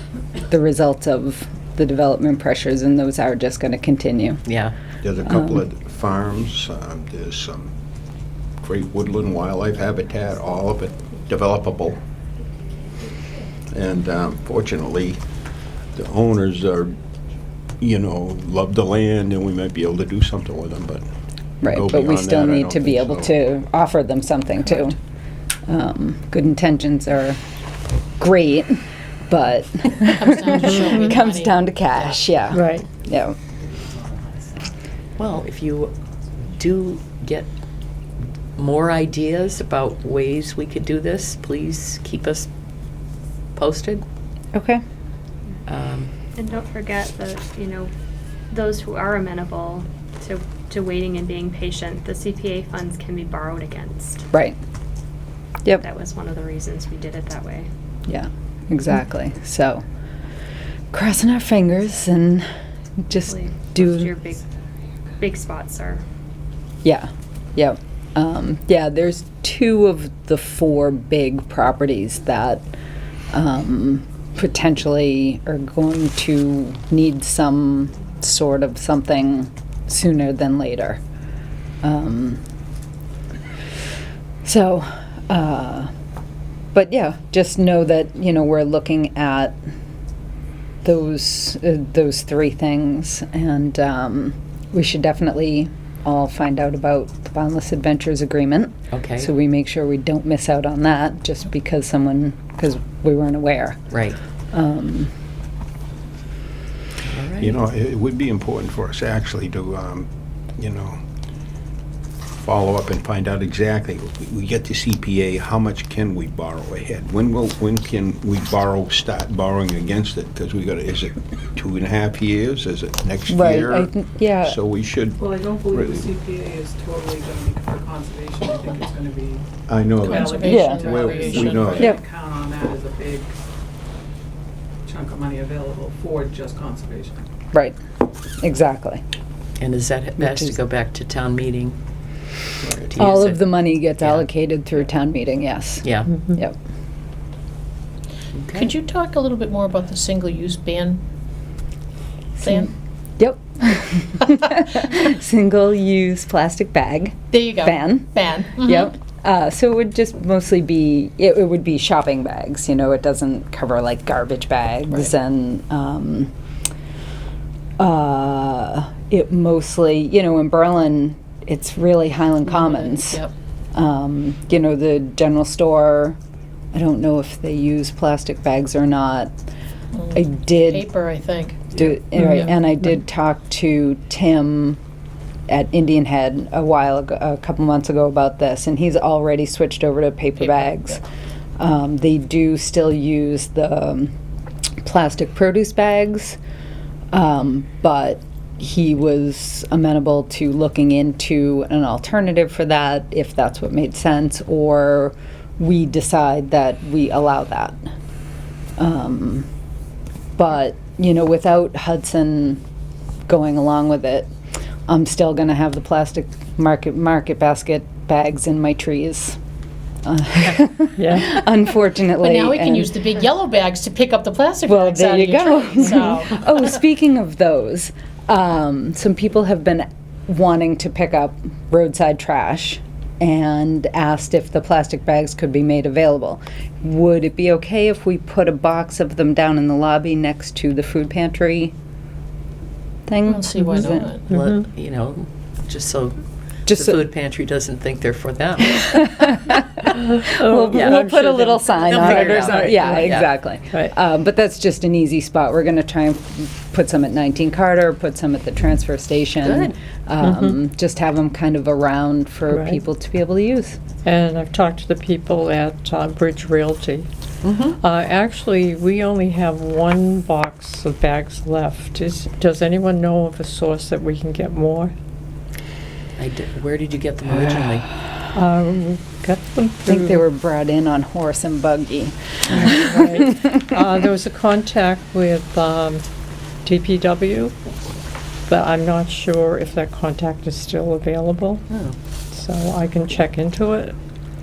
the results of the development pressures, and those are just going to continue. Yeah. There's a couple um, of farms, um, there's some great woodland wildlife habitat, all of it developable. And um, fortunately, the owners are, you know, love the land and we might be able to do something with them, but Right, Go but we beyond still that, I need don't to be think so. able to offer them something too. Um, Good intentions are great, but it comes down to cash, yeah. Right. Yeah, Well, if you do get more ideas about ways we could do this, please keep us posted. okay. Um, And don't forget the, you know, those who are amenable to, to waiting and being patient, the CPA funds can be borrowed against. Right. Yep, That was one of the reasons we did it that way. yeah, exactly. So, crossing our fingers and just Really, do. most of Your big, big spots are. Yeah, yeah. Um, yeah, there's two of the four big properties that um, potentially are going to need some sort of something sooner than later. Um, so, uh, but yeah, just know that, you know, we're looking at those, uh, those three things, and um, we should definitely all find out about the Boundless Adventures Agreement. Okay. So we make sure we don't miss out on that, just because someone, because we weren't aware. Right. Um, All right. You know, it it would be important for us actually to, um, you know, follow up and find out exactly, we- we get to CPA, how much can we borrow ahead? When will, when can we borrow, start borrowing against it? Because we got, to is it two and a half years? Is it next Right, year? I think- yeah. So we should, Well, I don't believe the Really? CPA is totally going to be for conservation. I think it's going to be I know that. conservation Yeah. to Well, we recreation. know. but I Yep. Count on that as a big chunk of money available for just conservation. right, exactly. And is that, that has to go back to town meeting? to All of Mm-hmm. use it? the money gets Yeah. allocated through town meeting, yes. Yeah. Yep. Okay. Could you talk a little bit more about the single-use ban? Plan? Yep. Single-use plastic bag. There you go. Ban. Ban. mhm. Yep. Uh, so it would just mostly be it, it would be shopping bags. You know, it doesn't cover like garbage bags Right. and. Um, uh, it mostly, you know, in Berlin, it's really Highland Commons. Mm-hmm. Yep. Um, you know, the general store. I don't know if they use plastic bags or not. I did Mm. Paper, I think. do, right, Yeah. Mm-hmm. and I did talk to Tim at Indian Head a while ago, a couple months ago about this, and he's already switched over to paper Paper, bags. Um, they do still use the um, plastic produce bags, um, but he was amenable to looking into an alternative for that if that's what made sense, or we decide that we allow that. Um, but, you know, without Hudson going along with it, I'm still going to have the plastic market, market basket bags in my trees. Yeah. Unfortunately. But now we can and- use the big yellow bags to pick up the plastic well, bags there out you of go. your tree, so. oh, speaking of those, um, some people have been wanting to pick up roadside trash and asked if the plastic bags could be made available. Would it be okay if we put a box of them down in the lobby next to the food pantry thing? I don't see why Is it- not. Let- You know, just so the Just so- food pantry doesn't think they're for them. we'll, yeah. we'll I'm put a little sign they'll on it. figure or it out. something. Yeah, Yeah. exactly. Right. Um, but that's just an easy spot. We're going to try and put some at 19 Carter, put some at the transfer station. Good. Mm-hmm. Um, Just have them kind of around for Right. people to be able to use. And I've talked to the people at uh, Bridge Realty. Uh, Actually, we only have one box of bags left. Is- Does anyone know of a source that we can get more? I did- Where did you get them originally? Uh, we Got them I think they Mm-hmm. through. were brought in on horse and buggy. right. Uh, There was a contact with um, DPW, but I'm not sure if that contact is still available, Oh, so I can check into it.